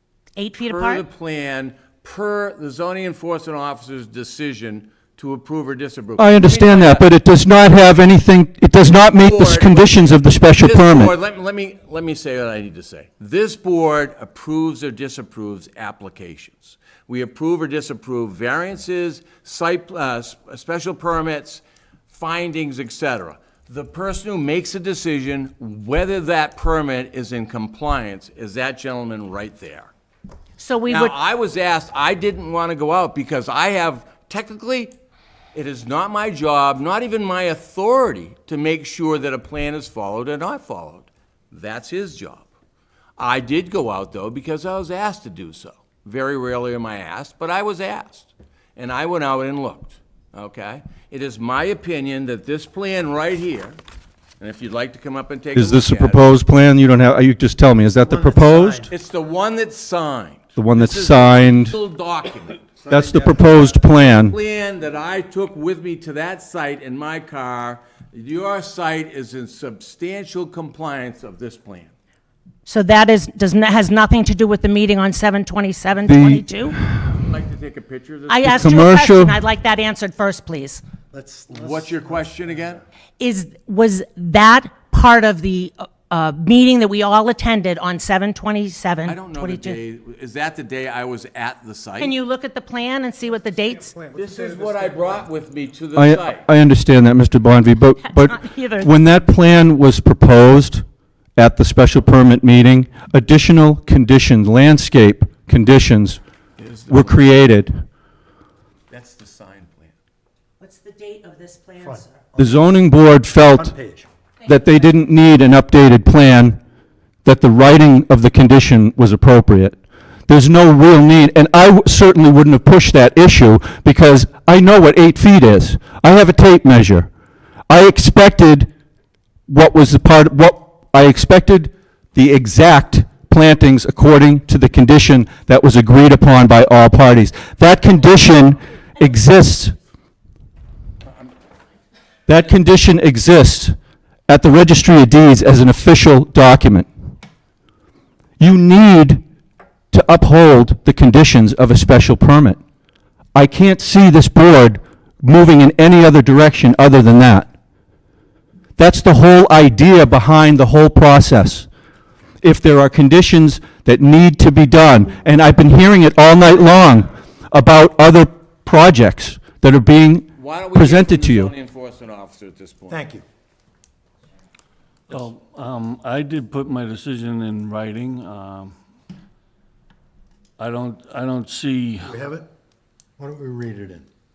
Eight feet per the apart? plan, per the zoning enforcement officer's decision to approve or disapprove. I understand that, but it does not have anything, it does not meet the s- Board- conditions of the special This board, permit. let me, let me, let me say what I need to say. This board approves or disapproves applications. We approve or disapprove variances, site, uh, s- special permits, findings, et cetera. The person who makes a decision whether that permit is in compliance is that gentleman right there. So we Now, would, I was asked, I didn't want to go out because I have, technically, it is not my job, not even my authority, to make sure that a plan is followed or not followed. That's his job. I did go out, though, because I was asked to do so. Very rarely am I asked, but I was asked. And I went out and looked, okay? It is my opinion that this plan right here, and if you'd like to come up and take a look at it. Is this a proposed plan? You don't have, you just tell me, is that the proposed? It's the one that's signed. The one that's This is a signed. Little document. That's the proposed plan. plan that I took with me to that site in my car, your site is in substantial compliance of this plan. so that is, does, n- has nothing to do with the meeting on seven twenty-seven The- twenty-two? I'd like to take a picture of this. I asked you a question. commercial- I'd like that answered first, please. Let's, What's your question again? Is, was that part of the, uh, uh, meeting that we all attended on seven twenty-seven I don't know the twenty-two? day, is that the day I was at the site? Can you look at the plan and see what the dates? This is what I brought with me to the I, site. I understand that, Mr. Bonvy, but, not but either. when that plan was proposed at the special permit meeting, additional conditions, landscape conditions were created. That's the sign plan. What's the date of this plan, sir? The zoning board front felt page. that they didn't need an updated plan, that the writing of the condition was appropriate. There's no real need, and I w- certainly wouldn't have pushed that issue, because I know what eight feet is. I have a tape measure. I expected what was the part, what, I expected the exact plantings according to the condition that was agreed upon by all parties. That condition exists. That condition exists at the Registry of Deeds as an official document. You need to uphold the conditions of a special permit. I can't see this board moving in any other direction other than that. That's the whole idea behind the whole process. If there are conditions that need to be done, and I've been hearing it all night long about other projects that are being Why don't we hear presented to from the you. zoning enforcement officer at this point? Thank you. Well, um, I did put my decision in writing. Um, I don't, I don't see, We have it? Why don't we read it in?